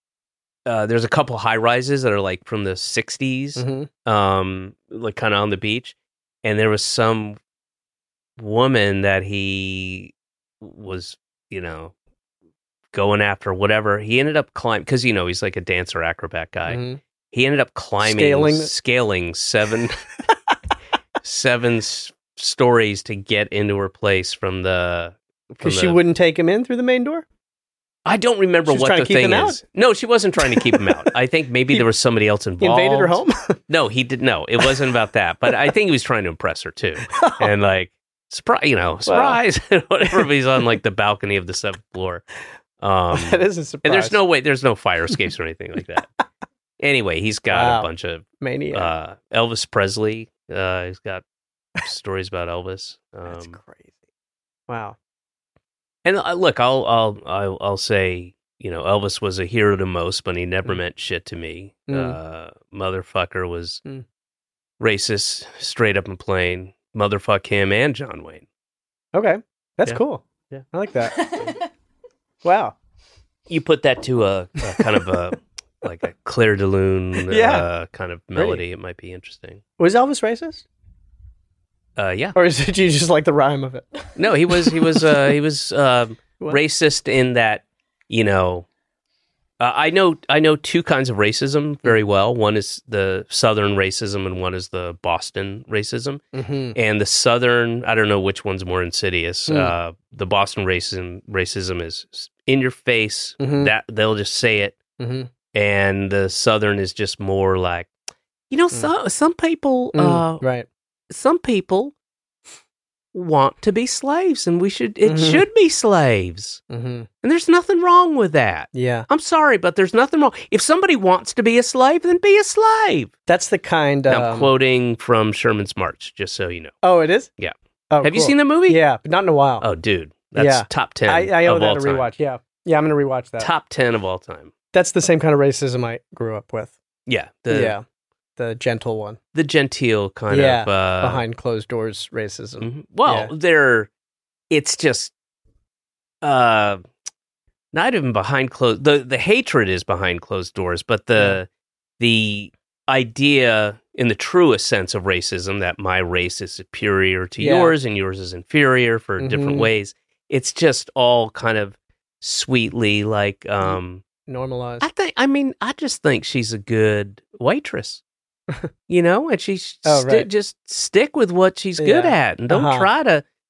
uh, there's a couple high rises that are like from the 60s hmm um like kind of on the beach and there was some woman that he was you know going after whatever he ended up climbing because you know he's like a dancer acrobat guy he ended up climbing Mm-hmm. scaling, Scaling- seven seven s- stories to get into her place from the from Because she the- wouldn't take him in through the main door. I don't remember She was what trying the to keep thing him is. No, she wasn't trying to keep him out. I think maybe He- there was somebody else He involved. invaded her home. No, he did. No, it wasn't about that. But I think he was trying to impress her too, and like surprise, you know, surprise, whatever. But he's on like the balcony of the seventh floor. Um, that is a surprise. and there's no way, there's no fire escapes or anything like that. Anyway, he's got Wow. a bunch of maniac. uh, Elvis Presley. Uh, he's got stories about Elvis. That's Um, crazy. Wow. and uh, look, I'll, I'll, I'll, I'll say, you know, Elvis was a hero to most, but he never Mm. meant shit to me. Mm. Uh, motherfucker was Mm. racist, straight up and plain. Motherfuck him and John Wayne. Okay. That's Yeah. cool. Yeah. I like that. Wow. you put that to a, a kind of a like a Claire de Lune Yeah. uh, kind of melody, it might be interesting. Was Elvis racist? Uh, yeah. Or is it you just like the rhyme of it? No, he was he was uh, he was uh, What? racist in that you know. Uh, I know I know two kinds of racism very Mm-hmm. well. One is the Southern racism, and one is the Boston racism. Mm-hmm. And the Southern, I don't know which one's more insidious. Mm. Uh, the Boston racism racism is s- in your face. Mhm. That they'll just say it, Mm-hmm. and the Southern is just more like, you Mm. know, so, some people uh, right. some people want to be slaves and we should it Mhm. should be slaves Mm-hmm. and there's nothing wrong with that Yeah. i'm sorry but there's nothing wrong if somebody wants to be a slave then be a slave That's the kind. Now, i'm Um, quoting from sherman's march just so you know oh, it is. Yeah. Oh, have you cool. seen the movie Yeah, but not in a while. oh dude that's Yeah. top 10 I, I owe of that all a time rewatch. Yeah. Yeah, I'm gonna rewatch that. top 10 of all time That's the same kind of racism I grew up with. yeah the yeah. The gentle one. the genteel kind Yeah, of uh Behind closed doors racism. Mhm. Well, they're it's just uh not even behind closed the the hatred is behind closed doors, but the the idea in the truest sense of racism that my race is superior to Yeah. yours and yours is inferior for different Mhm. ways. It's just all kind of sweetly like Mm-hmm. um Normalized. I think I mean I just think she's a good waitress. you know, and she's Oh, sti- right. just stick with what she's good Yeah. at and don't Uh-huh. try to